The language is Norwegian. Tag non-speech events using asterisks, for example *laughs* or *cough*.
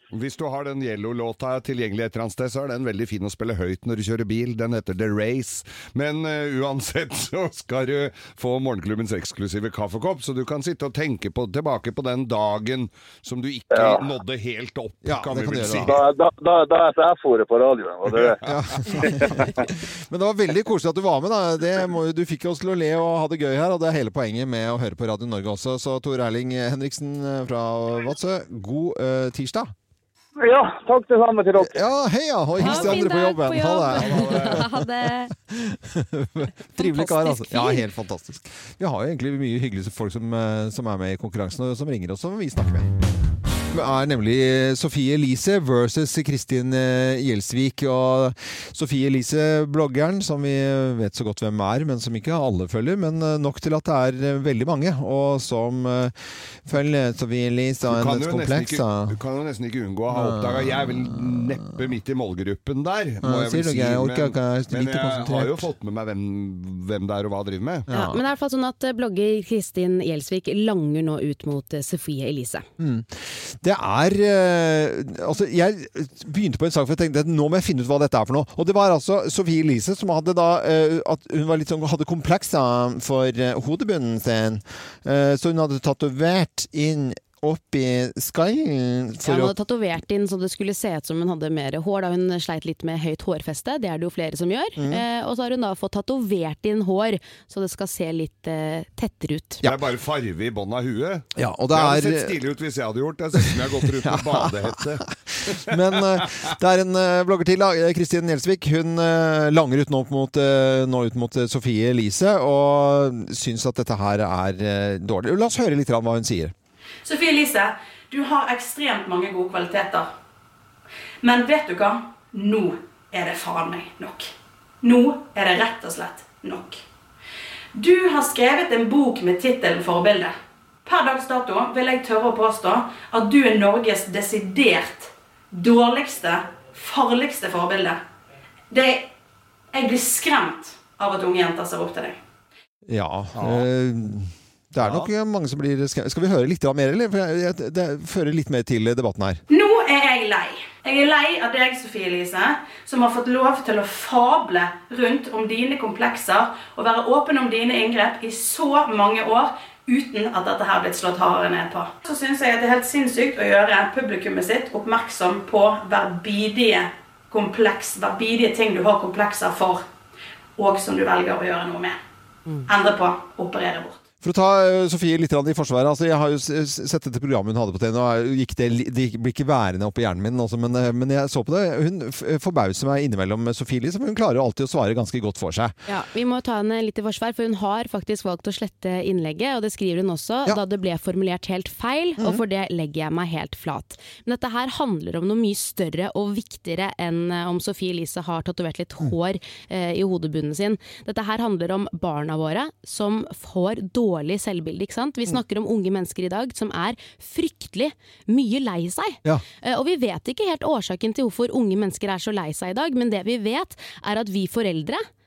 Hvis du har den Yellow-låta tilgjengelig et eller annet sted, så er den veldig fin å spille høyt når du kjører bil. Den heter The Race. Men eh, uansett *laughs* så skal du få morgenklubbens eksklusive kaffekopp, så du kan sitte og tenke på, tilbake på den dagen som du ikke Ja. *laughs* nådde helt opp, Ja, kan vi det kan vel du si. gjøre, Da, da, da, da er jeg fôret på radioen. Var det det? Men det var veldig koselig at du var med. Da. Det må, jo- du fikk oss til å le og ha det gøy her, og det er hele poenget med å høre på Radio Norge også. Så Tor Erling Henriksen eh, fra Vadsø, god eh, tirsdag. Ja, takk det samme til dere. Ja, heia! Og hils de Ha en fin andre på dag jobben. på Ha jobb. det. *laughs* Ha det. Trivelig kar, altså. Fantastisk Ja, fyr. helt fantastisk. Vi har jo egentlig mye hyggelige folk som, eh, som er med i konkurransen, og som ringer oss, og vi snakker med. Det er nemlig Sofie Elise versus Kristin eh, Gjelsvik. Og Sofie Elise, bloggeren, som vi vet så godt hvem er, men som ikke alle følger, men eh, nok til at det er eh, veldig mange. Og som eh, følger Sofie Elise og Du kan, hennes jo nesten kompleks. ikke, da. du kan jo nesten ikke unngå å ha oppdaga Jeg er vel neppe midt i målgruppen der. må Ja, jeg vel sier du si, ikke? Jeg orker men- ikke, jeg er Men jeg lite har jo konsentrert. fått med meg hvem, hvem det er og hva han driver med. Ja, men det er i hvert fall sånn at eh, blogger Kristin Gjelsvik langer nå ut mot eh, Sofie Elise. Mm. Det er eh, Altså, jeg begynte på en sak for jeg tenkte at nå må jeg finne ut hva dette er for noe. Og det var altså Sofie Elise som hadde da eh, At hun var litt sånn, hadde kompleks da for eh, hodebunnen sin. Eh, så hun hadde tatovert inn oppi skallen Ja, for hun å hadde tatovert inn så det skulle se ut som hun hadde mer hår, da hun sleit litt med høyt hårfeste. Det er det jo flere som gjør. Mm. Eh, og så har hun da fått tatovert inn hår, så det skal se litt eh, tettere ut. Det er bare farve i bånn av huet. Ja, og Det det hadde sett er stilig ut hvis jeg hadde gjort det. Jeg ser ut som jeg har *laughs* gått rundt med badehette. *laughs* Men eh, det er en eh, blogger til, da, eh, Kristin Gjelsvik. Hun eh, langer ut nå opp mot, eh, nå ut mot eh, Sofie Elise og syns at dette her er eh, dårlig. La oss høre litt grann hva hun sier. Sofie Elise, du har ekstremt mange gode kvaliteter. Men vet du hva? Nå er det faen meg nok. Nå er det rett og slett nok. Du har skrevet en bok med tittelen 'Forbilde'. Per dags dato vil jeg tørre å påstå at du er Norges desidert dårligste, farligste forbilde. Det, jeg blir skremt av at unge jenter ser opp til deg. Ja. eh, det er nok mange som blir skre- Skal vi høre litt grann mer, eller? For jeg, jeg, det fører litt mer til debatten her. Nå er jeg lei. Jeg er lei av deg, Sofie Elise, som har fått lov til å fable rundt om dine komplekser og være åpen om dine inngrep i så mange år uten at dette her er blitt slått hardere ned på. Så syns jeg at det er helt sinnssykt å gjøre publikummet sitt oppmerksom på hver bidige kompleks, hver bidige ting du har komplekser for, og som du velger å gjøre noe med. Endre på. Operere bort. For å ta eh, Sofie litt grann i forsvaret. Altså, jeg har jo s- s- sett dette programmet hun hadde på TV, og jeg- gikk det, li- det gikk- blir ikke værende oppi hjernen min, altså, men, eh, men jeg så på det. Hun f- forbauser meg innimellom med Sofie Elise, for hun klarer jo alltid å svare ganske godt for seg. Ja, Vi må ta henne litt i forsvar, for hun har faktisk valgt å slette innlegget. Og det skriver hun også, Ja. da det ble formulert helt feil, og for det legger jeg meg helt flat. Men dette her handler om noe mye større og viktigere enn eh, om Sophie Elise har tatovert litt hår eh, i hodebunnen sin. Dette her handler om barna våre som får dårlig selvbilde, ikke sant. Vi snakker om unge mennesker i dag som er fryktelig mye lei seg. *laughs* Ja. Eh, Og vi vet ikke helt årsaken til hvorfor unge mennesker er så lei seg i dag, men det vi vet er at vi foreldre